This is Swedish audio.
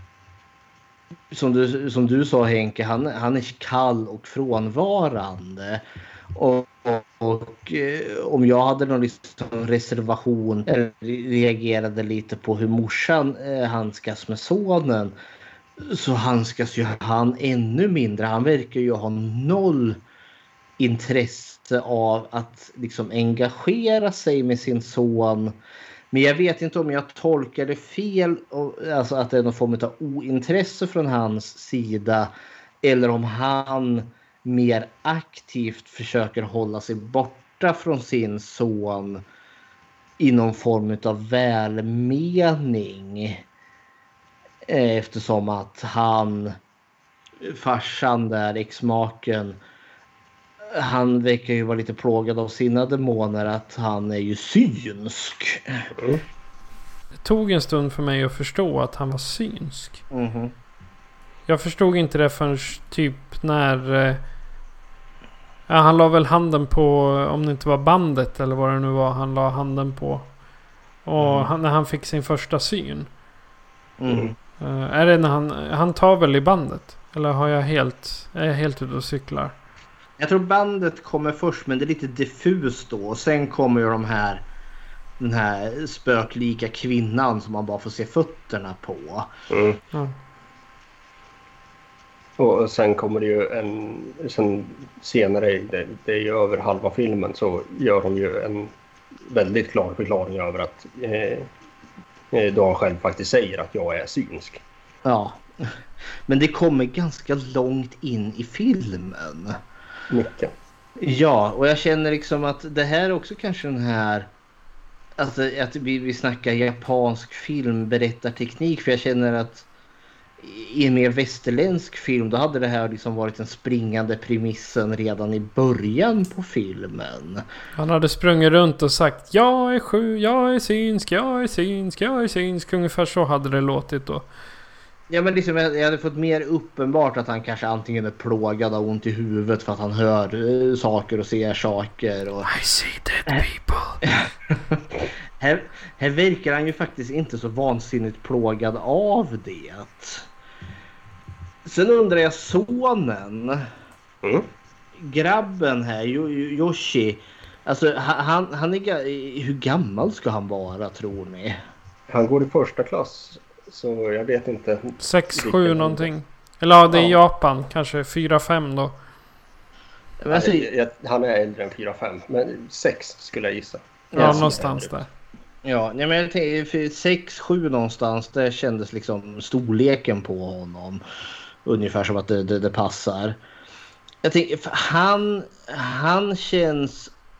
som du, som du sa Henke, han, han är kall och frånvarande. Och, och, och eh, om jag hade någon liksom reservation eller reagerade lite på hur morsan eh, handskas med sonen så handskas ju han ännu mindre. Han verkar ju ha noll intresse av att liksom engagera sig med sin son. Men jag vet inte om jag tolkar det fel, alltså att det är någon form av ointresse från hans sida. Eller om han mer aktivt försöker hålla sig borta från sin son i någon form av välmening. Eh, eftersom att han, farsan där, exmaken, han verkar ju vara lite plågad av sina demoner att han är ju synsk. Det tog en stund för mig att förstå att han var synsk. Mhm. Jag förstod inte det förrän typ när... eh, Ja, han la väl handen på, om det inte var bandet eller vad det nu var, han la handen på. Och Mm. han, när han fick sin första syn. Mm. Eh, är det när han, han tar väl i bandet? Eller har jag helt, är jag helt ute och cyklar? Jag tror bandet kommer först men det är lite diffust då. Och sen kommer ju de här den här spöklika kvinnan som man bara får se fötterna på. Ja. Och sen kommer det ju en, sen senare, det, det är ju över halva filmen, så gör de ju en väldigt klar förklaring över att eh, eh, då han själv faktiskt säger att jag är synsk. Ja. Men det kommer ganska långt in i filmen. Mycket. Ja, och jag känner liksom att det här är också kanske den här... Alltså att vi, vi snackar japansk filmberättarteknik. För jag känner att i en mer västerländsk film då hade det här liksom varit den springande premissen redan i början på filmen. Han hade sprungit runt och sagt Jag är sju, jag är synsk, jag är synsk, jag är synsk. Ungefär så hade det låtit då. Ja men liksom jag hade fått mer uppenbart att han kanske antingen är plågad av ont i huvudet för att han hör eh, saker och ser saker. Och... I see dead people. Här, här verkar han ju faktiskt inte så vansinnigt plågad av det. Sen undrar jag sonen. Mm. Grabben här, Yo- Yo- Yoshi. Alltså ha- han, han är, hur gammal ska han vara tror ni? Han går i första klass, så jag vet inte. 6, vilken 7 ålder. någonting. Eller ja, det är Ja. Japan. Kanske 4, 5 då. Men Alltså, Nej, jag, han är äldre än 4-5, men 6 skulle jag gissa. Ja, Ja, någonstans där. ja, nej, men jag tänker för 6-7 någonstans. Det kändes liksom storleken på honom. Ungefär som att det, det, det passar. Jag för han, han känns